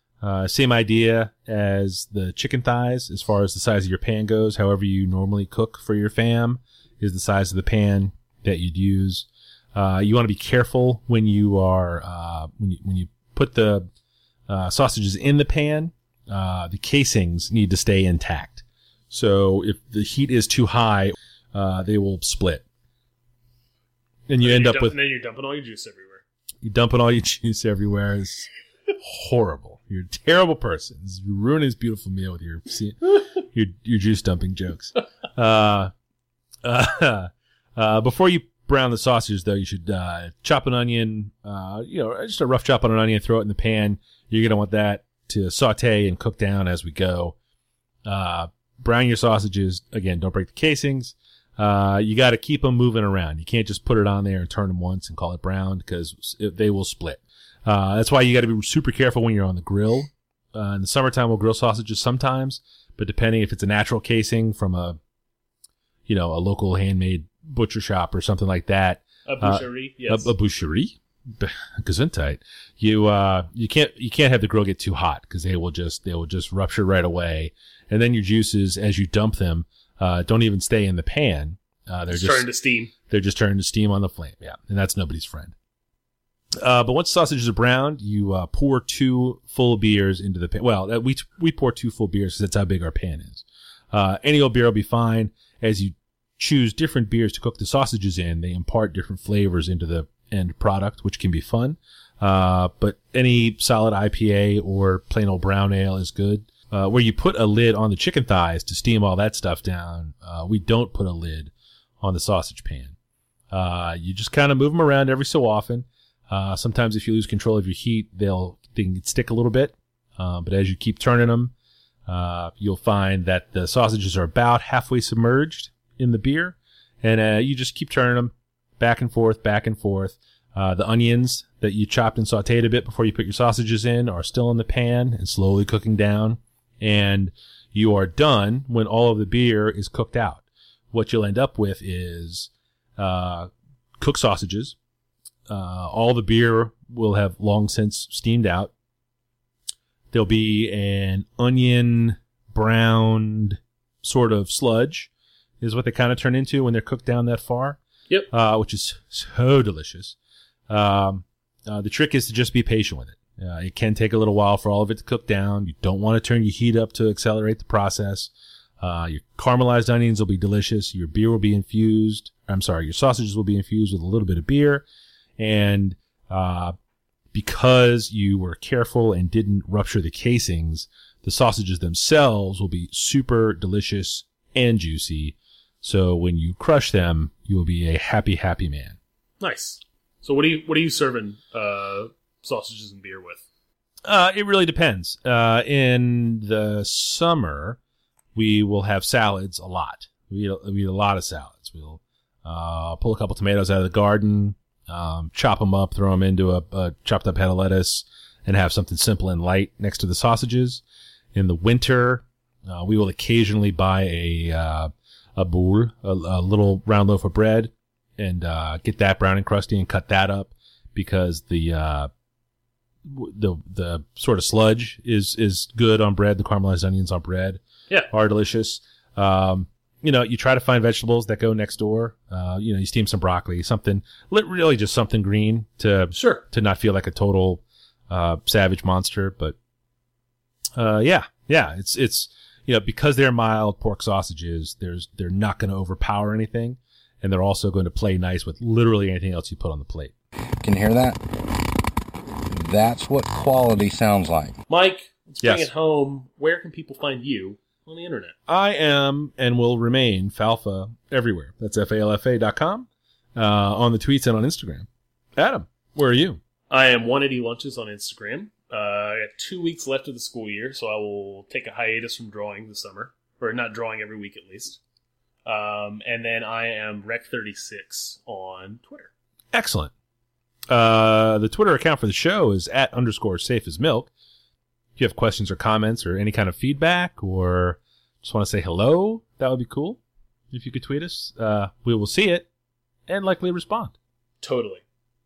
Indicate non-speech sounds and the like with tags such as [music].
Uh, same idea as the chicken thighs, as far as the size of your pan goes. However, you normally cook for your fam is the size of the pan that you'd use. Uh, you want to be careful when you are uh, when you, when you put the uh, sausages in the pan uh, the casings need to stay intact. So if the heat is too high, uh, they will split. And you Then end you're up dump- with then you're dumping all your juice everywhere. you dumping all your juice everywhere. It's horrible. You're a terrible person. It's ruining this beautiful meal with your your your juice dumping jokes. Uh, uh, [laughs] uh, before you brown the sausage, though, you should uh, chop an onion. Uh, you know, just a rough chop on an onion. Throw it in the pan. You're gonna want that to saute and cook down as we go. Uh, brown your sausages again. Don't break the casings. Uh, you got to keep them moving around. You can't just put it on there and turn them once and call it brown because they will split. Uh, that's why you got to be super careful when you're on the grill. Uh, in the summertime, we'll grill sausages sometimes, but depending if it's a natural casing from a, you know, a local handmade butcher shop or something like that, A Uh, boucherie, yes. a, a boucherie, B- gesundheit. You uh, you can't you can't have the grill get too hot because they will just they will just rupture right away, and then your juices as you dump them uh, don't even stay in the pan. Uh, they're it's just turned to steam. they're just turning to steam on the flame. Yeah, and that's nobody's friend. Uh, but once sausages are browned, you uh, pour two full beers into the pan. Well, that we we pour two full beers because that's how big our pan is. Uh, any old beer will be fine. As you choose different beers to cook the sausages in, they impart different flavors into the end product, which can be fun. Uh, but any solid IPA or plain old brown ale is good. Uh, where you put a lid on the chicken thighs to steam all that stuff down, uh, we don't put a lid on the sausage pan. Uh, you just kind of move them around every so often. Uh, sometimes if you lose control of your heat, they'll they can stick a little bit. Uh, but as you keep turning them, uh, you'll find that the sausages are about halfway submerged in the beer, and uh, you just keep turning them back and forth, back and forth. Uh, the onions that you chopped and sautéed a bit before you put your sausages in are still in the pan and slowly cooking down, and you are done when all of the beer is cooked out. What you'll end up with is uh, cook sausages. Uh, all the beer will have long since steamed out. There'll be an onion browned sort of sludge, is what they kind of turn into when they're cooked down that far. Yep. Uh, which is so delicious. Um, uh, the trick is to just be patient with it. Uh, it can take a little while for all of it to cook down. You don't want to turn your heat up to accelerate the process. Uh, your caramelized onions will be delicious. Your beer will be infused. I'm sorry, your sausages will be infused with a little bit of beer. And uh, because you were careful and didn't rupture the casings, the sausages themselves will be super delicious and juicy. So when you crush them, you will be a happy, happy man. Nice. So what are you what are you serving uh, sausages and beer with? Uh, it really depends. Uh, in the summer, we will have salads a lot. We eat a, we eat a lot of salads. We'll uh, pull a couple tomatoes out of the garden, um, chop them up, throw them into a, a chopped up head of lettuce, and have something simple and light next to the sausages. In the winter, uh, we will occasionally buy a uh, a boule, a, a little round loaf of bread, and uh, get that brown and crusty and cut that up because the uh, w- the the sort of sludge is is good on bread. The caramelized onions on bread Yeah. are delicious. Um, you know, you try to find vegetables that go next door. Uh, you know, you steam some broccoli, something li- really just something green to Sure. to not feel like a total uh, savage monster. But Uh, yeah, yeah. It's it's you know because they're mild pork sausages. There's they're not going to overpower anything, and they're also going to play nice with literally anything else you put on the plate. Can you hear that? That's what quality sounds like. Mike, let's bring Yes. it home. Where can people find you on the internet? I am and will remain Falfa everywhere. That's F A L F A dot com, uh, on the tweets and on Instagram. Adam, where are you? I am 180 Lunches on Instagram. Uh, I got two weeks left of the school year, so I will take a hiatus from drawing this summer, or not drawing every week at least. Um, and then I am Rec36 on Twitter. Excellent. Uh, the Twitter account for the show is at underscore safe as milk. If you have questions or comments or any kind of feedback or just want to say hello, that would be cool. If you could tweet us, uh, we will see it and likely respond. Totally.